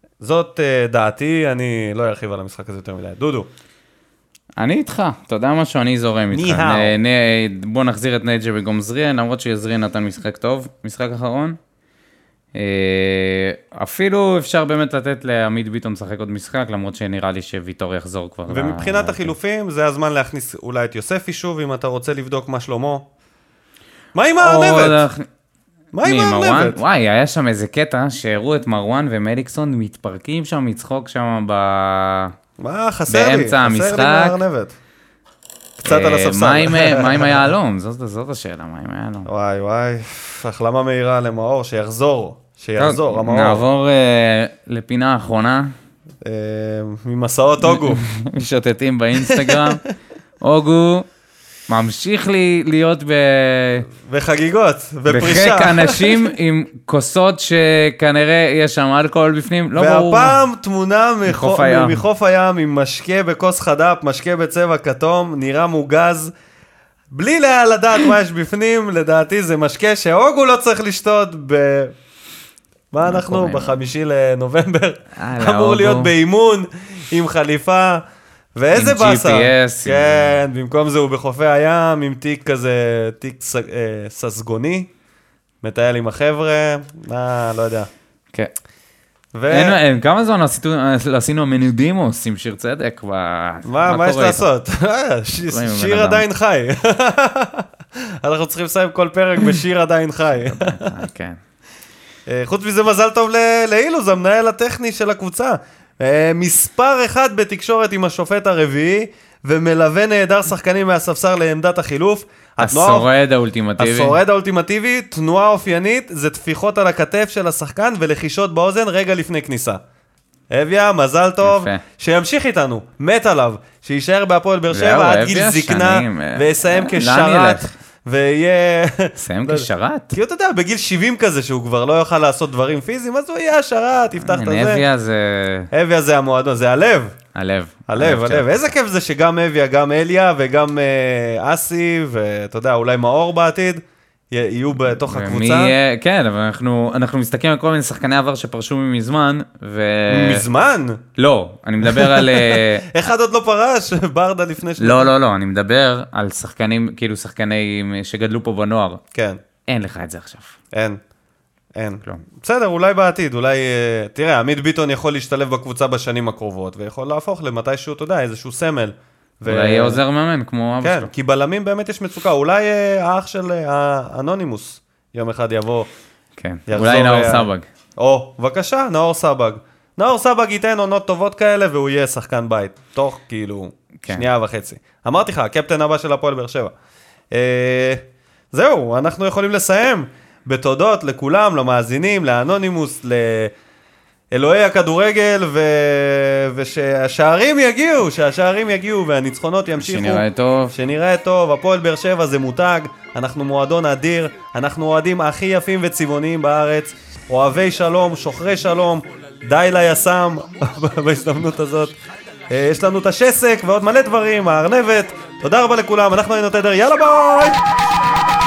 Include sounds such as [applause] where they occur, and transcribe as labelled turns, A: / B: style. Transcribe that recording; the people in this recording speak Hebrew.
A: זאת אה, דעתי, אני לא ארחיב על המשחק הזה יותר מדי. דודו.
B: אני איתך, אתה יודע משהו? אני זורם איתך.
A: ניהאו.
B: בוא נחזיר את נייג'ה במקום זריאן, למרות שזריאן נתן משחק טוב, משחק אחרון. אה, אפילו אפשר באמת לתת לעמית ביטון לשחק עוד משחק, למרות שנראה לי שוויטור יחזור כבר.
A: ומבחינת
B: ל-
A: החילופים, זה הזמן להכניס אולי את יוספי שוב, אם אתה רוצה לבדוק מה שלמה. מה עם הארנבת?
B: דרך-
A: מה עם? הארנבת?
B: וואי, היה שם איזה קטע שהראו את מרואן ומליקסון מתפרקים שם מצחוק שם ב...
A: מה, חסר לי, חסר לי. מהארנבת. קצת על
B: אה,
A: הספסל.
B: מה עם- עם היהלום? זאת השאלה, מה עם היהלום?
A: וואי וואי, החלמה מהירה למאור, שיחזור, שיחזור, המאור.
B: נעבור אה, לפינה האחרונה,
A: אה, ממסעות הוגו. [laughs]
B: משוטטים באינסטגרם. אוגו ממשיך לי להיות ב...
A: וחגיגות, ופרישה.
B: בחיק אנשים עם כוסות שכנראה יש שם אלכוהול בפנים, לא ברור. מה.
A: והפעם תמונה מחוף
B: הים.
A: מחוף הים עם משקה בכוס חד"פ, משקה בצבע כתום, נראה מוגז. בלי לדעת מה יש בפנים, לדעתי זה משקה שהוגו לא צריך לשתות ב... מה אנחנו? בחמישי לנובמבר.
B: הלאה,
A: אמור. להיות באימון, עם חליפה. ואיזה
B: עם
A: באסה.
B: GPS,
A: כן, במקום זה הוא בחופי הים, עם תיק כזה, תיק ס- אה, ססגוני. מטייל עם החבר'ה, אה, לא יודע.
B: כן.
A: ו...
B: אין- אין, כמה זמן עשינו מנודימוס עם שיר צדק? ו-
A: מה, מה יש? לעשות? [laughs] אה, ש-
B: עם
A: שיר? עדיין חי. [laughs] אנחנו צריכים לסיים כל פרק בשיר עדיין חי.
B: כן.
A: אה, חוץ מזה, מזל טוב לאילוז, המנהל הטכני של הקבוצה. אה, מספר אחד בתקשורת עם השופט הרביעי, ומלווה נהדר שחקנים מהספסל לעמדת החילוף.
B: השורד האולטימטיבי.
A: השורד האולטימטיבי, תנועה אופיינית, זה טפיחות על הכתף של השחקן ולחישות באוזן רגע לפני כניסה. אביה, מזל טוב,
B: יפה.
A: שימשיך איתנו, מת עליו, שיישאר בהפועל באר שבע עד גיל זקנה,
B: אה,
A: ויסיים
B: לאן
A: כשרת? ויהיה...
B: סיים
A: לא.
B: כשרת?
A: כי אתה יודע, בגיל 70 כזה, שהוא כבר לא יוכל לעשות דברים פיזיים, אז הוא יהיה השרת, יפתח את הזה.
B: נביה זה
A: אביה זה המועדון, זה הלב.
B: הלב.
A: הלב. הלב. איזה כיף זה שגם אביה, גם אליה וגם אה, אסי, ואתה יודע, אולי מאור בעתיד, יהיו בתוך
B: ומי
A: הקבוצה.
B: יהיה- כן, אבל אנחנו אנחנו מסתכלים על כל מיני שחקני עבר שפרשו מזמן, ו...
A: מזמן?
B: לא, אני מדבר על... אה, [laughs]
A: אחד עוד לא פרש, [laughs] ברדה לפני ש...
B: לא, לא, לא, אני מדבר על שחקנים, כאילו שחקנים שגדלו פה בנוער.
A: כן,
B: אין לך את זה עכשיו.
A: אין. אין.
B: כלום.
A: בסדר, אולי בעתיד, אולי... אה, תראה, עמית ביטון יכול להשתלב בקבוצה בשנים הקרובות, ויכול להפוך למתישהו, אתה יודע, איזשהו סמל. ו-
B: אולי יהיה עוזר מאמן כמו אבא
A: כן,
B: שלו.
A: כי בלמים באמת יש מצוקה. אולי אה, האח של אה, האנונימוס יום אחד יבוא.
B: כן, אולי נאור
A: אה,
B: סבג.
A: או, בבקשה, נאור סבג. נאור סבג ייתן עונות טובות כאלה והוא יהיה שחקן בית. תוך כאילו
B: כן.
A: שנייה וחצי. אמרתי לך, הקפטן הבא של הפועל באר שבע. אה, זהו, אנחנו יכולים לסיים בתודות לכולם, למאזינים, לאנונימוס, ל... אלוהי הכדורגל, ו... ושהשערים יגיעו, שהשערים יגיעו והניצחונות ימשיכו.
B: שנראה טוב.
A: שנראה טוב, הפועל באר שבע זה מותג, אנחנו מועדון אדיר, אנחנו אוהדים הכי יפים וצבעוניים בארץ, אוהבי שלום, שוחרי שלום, די ליס"מ [laughs] בהזדמנות הזאת. אה, יש לנו את השסק ועוד מלא דברים, הארנבת. תודה רבה לכולם, אנחנו היינו תדר, יאללה ביי!